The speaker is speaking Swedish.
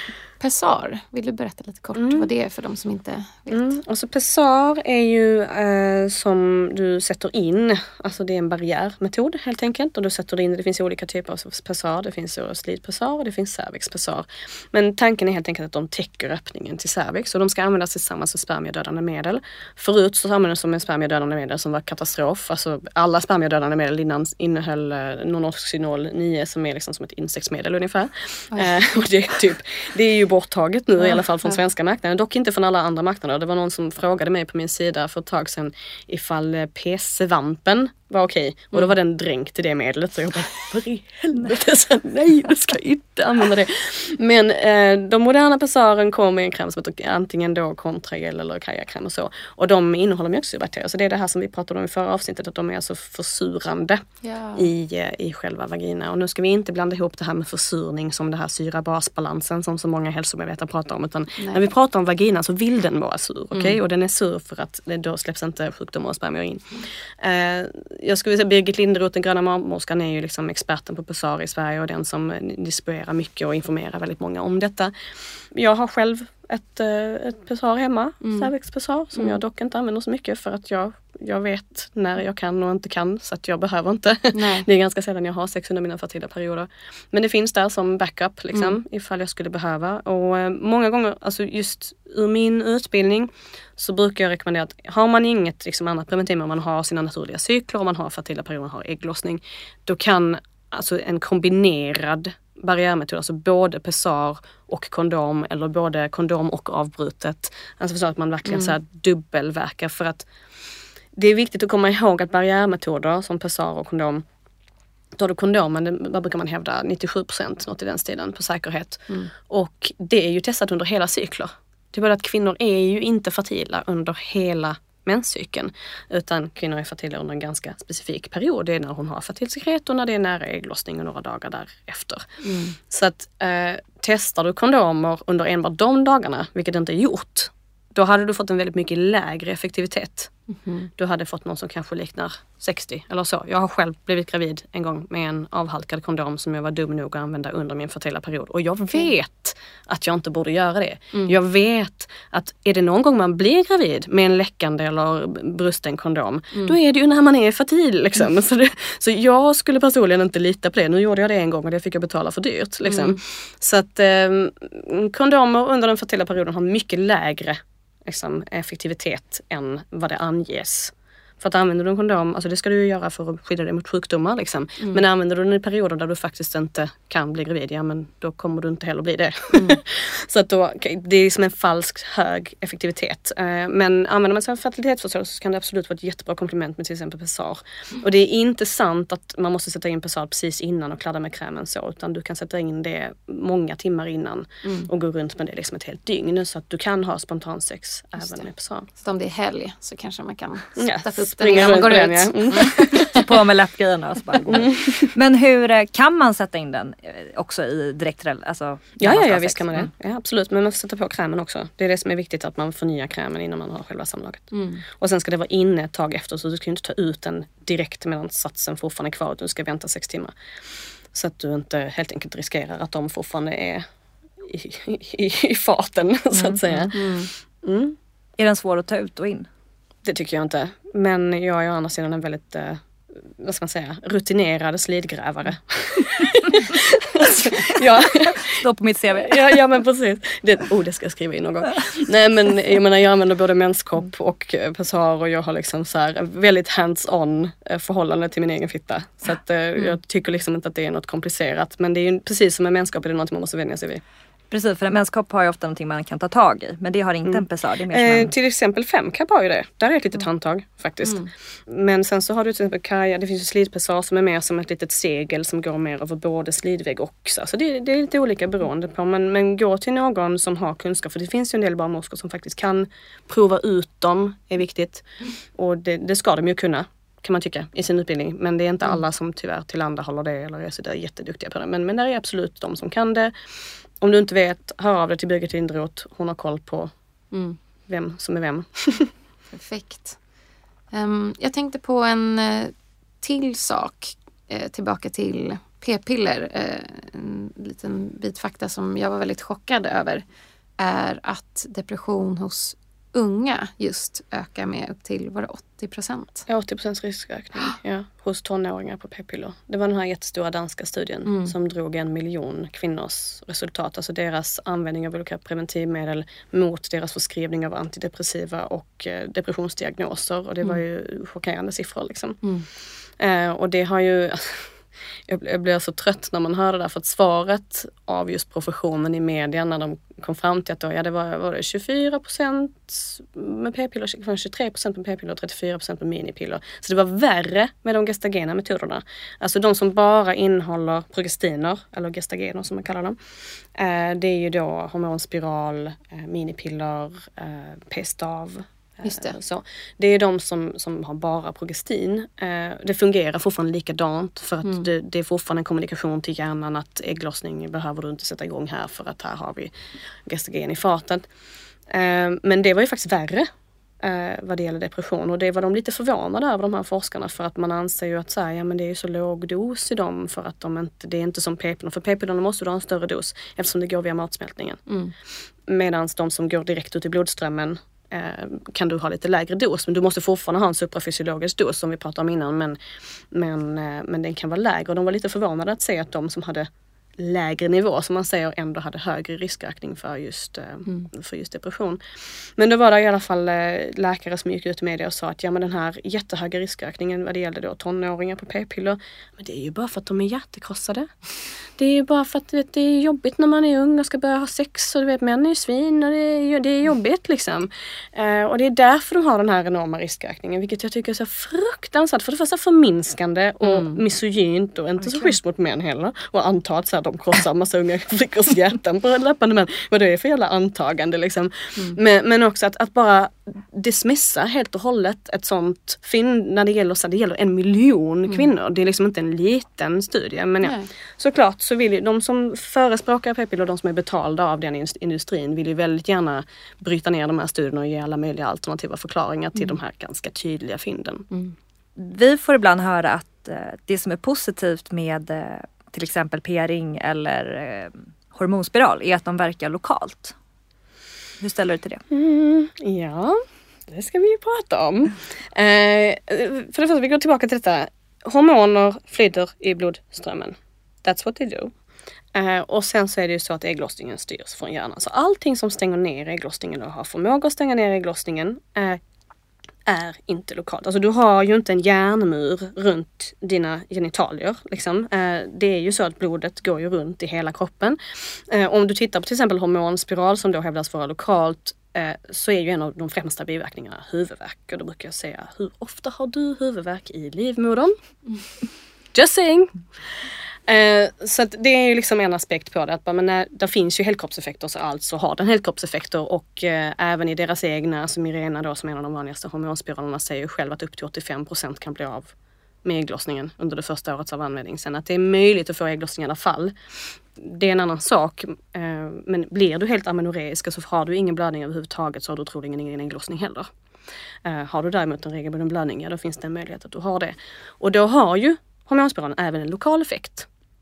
Pessar, vill du berätta lite kort vad det är för de som inte vet? Mm. Och så pessar är ju eh, som du sätter in, alltså det är en barriärmetod helt enkelt. Och du sätter in, det finns olika typer av pessar. Det finns slidpessar och det finns cervixpessar. Men tanken är helt enkelt att de täcker öppningen till cervix och de ska användas tillsammans med spermiedödande medel. Förut så användes de med spermiedödande medel som var katastrof. Alltså alla spermiedödande medel innan innehöll eh, nonoxynol 9 som är liksom som ett insektsmedel ungefär. Eh, och det, är typ, det är ju borttaget nu i alla fall från svenska marknaden. Dock inte från alla andra marknader. Det var någon som frågade mig på min sida för ett tag sedan ifall eh, p-svampen var okej. Och då var den dränkt i det medlet. Så jag bara, för i helvete, så nej du ska inte använda det. Men eh, de moderna pessaren kommer i en kräm som heter antingen då Contragel eller Kajakräm och så. Och de innehåller mjölksyrabakterier. Så det är det här som vi pratade om i förra avsnittet, att de är alltså försurande Ja. i, eh, i själva vagina. Och nu ska vi inte blanda ihop det här med försurning som det här syra-basbalansen som så många hälsomedvetare pratar om. Utan Nej. när vi pratar om vagina så vill den vara sur. okej? Mm. Och den är sur för att då släpps inte sjukdomar och spermier in. Eh, jag skulle säga Birgit Linderoth, den gröna marmorskan, är ju liksom experten på pessar i Sverige och den som distribuerar mycket och informerar väldigt många om detta. Jag har själv ett, eh, ett pessar hemma, Mm. cervixpessar, som jag dock inte använder så mycket för att jag, jag vet när jag kan och inte kan så att jag behöver inte. Nej. Det är ganska sällan jag har sex under mina fertila perioder. Men det finns där som backup liksom, Mm. ifall jag skulle behöva. Och eh, många gånger, alltså just ur min utbildning så brukar jag rekommendera att har man inget liksom, annat preventivmedel, man har sina naturliga cykler, man har fertila perioder, man har ägglossning, då kan alltså en kombinerad barriärmetoder, alltså både pessar och kondom eller både kondom och avbrutet. Alltså så att man verkligen Mm. så här dubbelverkar för att det är viktigt att komma ihåg att barriärmetoder som pessar och kondom då har du kondomen, vad brukar man hävda, 97 procent, något i den stilen på säkerhet. Mm. Och det är ju testat under hela cykler. Det är bara att kvinnor är ju inte fertila under hela menscykeln. Utan kvinnor är fertila under en ganska specifik period. Det är när hon har fertilsekret och när det är nära ägglossning och några dagar därefter. Mm. Så att eh, testar du kondomer under enbart de dagarna, vilket inte är gjort, då hade du fått en väldigt mycket lägre effektivitet. Mhm. Du hade fått någon som kanske liknar 60 eller så. Jag har själv blivit gravid en gång med en avhalkad kondom som jag var dum nog att använda under min fertila period. Och jag vet att jag inte borde göra det. Jag vet att är det någon gång man blir gravid med en läckande eller brusten kondom, då är det ju när man är fertil. Liksom. Så, det, så jag skulle personligen inte lita på det. Nu gjorde jag det en gång och det fick jag betala för dyrt. Liksom. Så att eh, kondomer under den fertila perioden har mycket lägre liksom, effektivitet än vad det anges. För att använder du en kondom, alltså det ska du ju göra för att skydda dig mot sjukdomar. Liksom. Men använder du den i perioder där du faktiskt inte kan bli gravid, ja men då kommer du inte heller bli det. så att då, det är som en falsk hög effektivitet. Eh, Men använder man sig av fertilitetsförsök så kan det absolut vara ett jättebra komplement med till exempel Pessar. Och det är inte sant att man måste sätta in Pessar precis innan och kladda med krämen så, utan du kan sätta in det många timmar innan och gå runt med det liksom ett helt dygn. Så att du kan ha spontansex även med Pessar. Så om det är helg så kanske man kan sätta upp springa innan man går med ut. Mm. på med läppgrejerna och så bara gå. Men hur eh, kan man sätta in den eh, också i direkt alltså, när Ja, ja, ja visst kan man det. Mm. Ja, absolut, men man får sätta på krämen också. Det är det som är viktigt, att man förnyar krämen innan man har själva samlaget. Mm. Och sen ska det vara inne ett tag efter, så du ska ju inte ta ut den direkt medan satsen fortfarande är kvar, utan du ska vänta sex timmar. Så att du inte helt enkelt riskerar att de fortfarande är i, i, i farten, så att säga. Mm. Är den svår att ta ut och in? Det tycker jag inte. Men jag är å andra sidan en väldigt, eh, vad ska man säga, rutinerad slidgrävare. alltså, ja, Står på mitt CV. ja, ja men precis. Det, oh, det ska jag skriva in någon gång. Nej men jag menar jag använder både menskopp och eh, pessar och jag har liksom så här väldigt hands-on eh, förhållande till min egen fitta. Så att eh, jag tycker liksom inte att det är något komplicerat. Men det är ju precis som med menskopp, är det något man måste vänja sig vid. Precis, för en menskopp har ju ofta någonting man kan ta tag i. Men det har inte en pessar. Som Eh, till exempel femkapp har ju det. Där är ett litet handtag faktiskt. Men sen så har du till exempel kaja, det finns ju slidpessar som är mer som ett litet segel som går mer över både slidvägg och så. Så det, det är lite olika beroende på. Men, men gå till någon som har kunskap. För det finns ju en del barnmorskor som faktiskt kan prova ut dem, är viktigt. Och det, det ska de ju kunna kan man tycka i sin utbildning. Men det är inte alla som tyvärr tillhandahåller det eller är så där jätteduktiga på det. Men, men där är absolut de som kan det. Om du inte vet, hör av dig till Birgit Lindroth. Hon har koll på Mm. vem som är vem. Perfekt. Ehm, jag tänkte på en eh, till sak. eh, tillbaka till p-piller. Eh, en liten bit fakta som jag var väldigt chockad över är att depression hos unga just ökar med upp till var det 80 procent. Ja, 80% riskökning ja, hos tonåringar på p-piller. Det var den här jättestora danska studien Mm. som drog en miljon kvinnors resultat. Alltså deras användning av olika preventivmedel mot deras förskrivning av antidepressiva och eh, depressionsdiagnoser. Och det var ju chockerande siffror liksom. Mm. Eh, och det har ju jag blir- jag blir så trött när man hör det där för att svaret av just professionen i media när de kom fram till att då, ja, det var, var det 24 procent med p-piller, 23 procent med p-piller och 34 procent med minipiller. Så det var värre med de gestagena metoderna. Alltså de som bara innehåller progestiner, eller gestagener som man kallar dem. Eh, det är ju då hormonspiral, eh, minipiller, eh, p-stav, Just det. Eh, Så. Det är de som, som har bara progestin. Eh, det fungerar fortfarande likadant för att Mm. det, det är fortfarande en kommunikation till hjärnan att ägglossning behöver du inte sätta igång här för att här har vi gestagen i fatet. Eh, men det var ju faktiskt värre eh, vad det gäller depression och det var de lite förvånade över de här forskarna för att man anser ju att så här, ja, men det är så låg dos i dem för att de inte, det är inte som p-pillerna. För p-pillerna måste du ha en större dos eftersom det går via matsmältningen. Mm. Medan de som går direkt ut i blodströmmen eh, Eh, kan du ha lite lägre dos. Men du måste fortfarande ha en suprafysiologisk dos som vi pratade om innan. Men, men, eh, men den kan vara lägre. Och de var lite förvånade att se att de som hade lägre nivå som man säger ändå hade högre riskökning för just, eh, mm. för just depression. Men då var det i alla fall eh, läkare som gick ut i media och sa att ja men den här jättehöga riskökningen vad det gällde då tonåringar på p-piller, men det är ju bara för att de är hjärtekrossade. Det är ju bara för att vet, det är jobbigt när man är ung och ska börja ha sex och du vet män är ju svin och det är, det är jobbigt liksom. Eh, och det är därför de har den här enorma riskökningen vilket jag tycker är så fruktansvärt. För det första förminskande och mm. misogynt och inte okay. så schysst mot män heller. Och anta att så här, de krossar massa unga flickors hjärtan på löpande män. Vad det är för jävla antagande liksom. Mm. Men, men också att, att bara dismissa helt och hållet ett sånt fynd när det gäller, så det gäller en miljon mm. kvinnor. Det är liksom inte en liten studie. Men ja, såklart så vill ju de som förespråkar p-piller, de som är betalda av den industrin vill ju väldigt gärna bryta ner de här studierna och ge alla möjliga alternativa förklaringar till mm. de här ganska tydliga fynden. Mm. Vi får ibland höra att eh, det som är positivt med eh, till exempel p-ring eller eh, hormonspiral är att de verkar lokalt. Hur ställer du till det? Mm, ja, det ska vi ju prata om. Eh, för det första, vi går tillbaka till detta. Hormoner flyter i blodströmmen. That's what they do. Eh, och sen så är det ju så att ägglossningen styrs från hjärnan. Så allting som stänger ner ägglossningen och har förmåga att stänga ner ägglossningen eh, är inte lokalt. Alltså du har ju inte en järnmur runt dina genitalier. Liksom. Eh, det är ju så att blodet går ju runt i hela kroppen. Eh, om du tittar på till exempel hormonspiral som då hävdas vara lokalt eh, så är ju en av de främsta biverkningarna huvudvärk. Och då brukar jag säga, hur ofta har du huvudvärk i livmodern? Just saying! Eh, så det är ju liksom en aspekt på det. Att bara men, när, det finns ju helkroppseffekter så alltså har den helkroppseffekter och eh, även i deras egna, som Irena då som är en av de vanligaste hormonspiralerna säger ju själv att upp till 85% kan bli av med ägglossningen under det första året av användning. Sen att det är möjligt att få ägglossning i alla fall. Det är en annan sak. Eh, men blir du helt amenoreisk så har du ingen blödning överhuvudtaget så har du troligen ingen ägglossning heller. Eh, har du däremot en regelbunden blödning, ja då finns det en möjlighet att du har det. Och då har ju hormonspiralen även en lokal effekt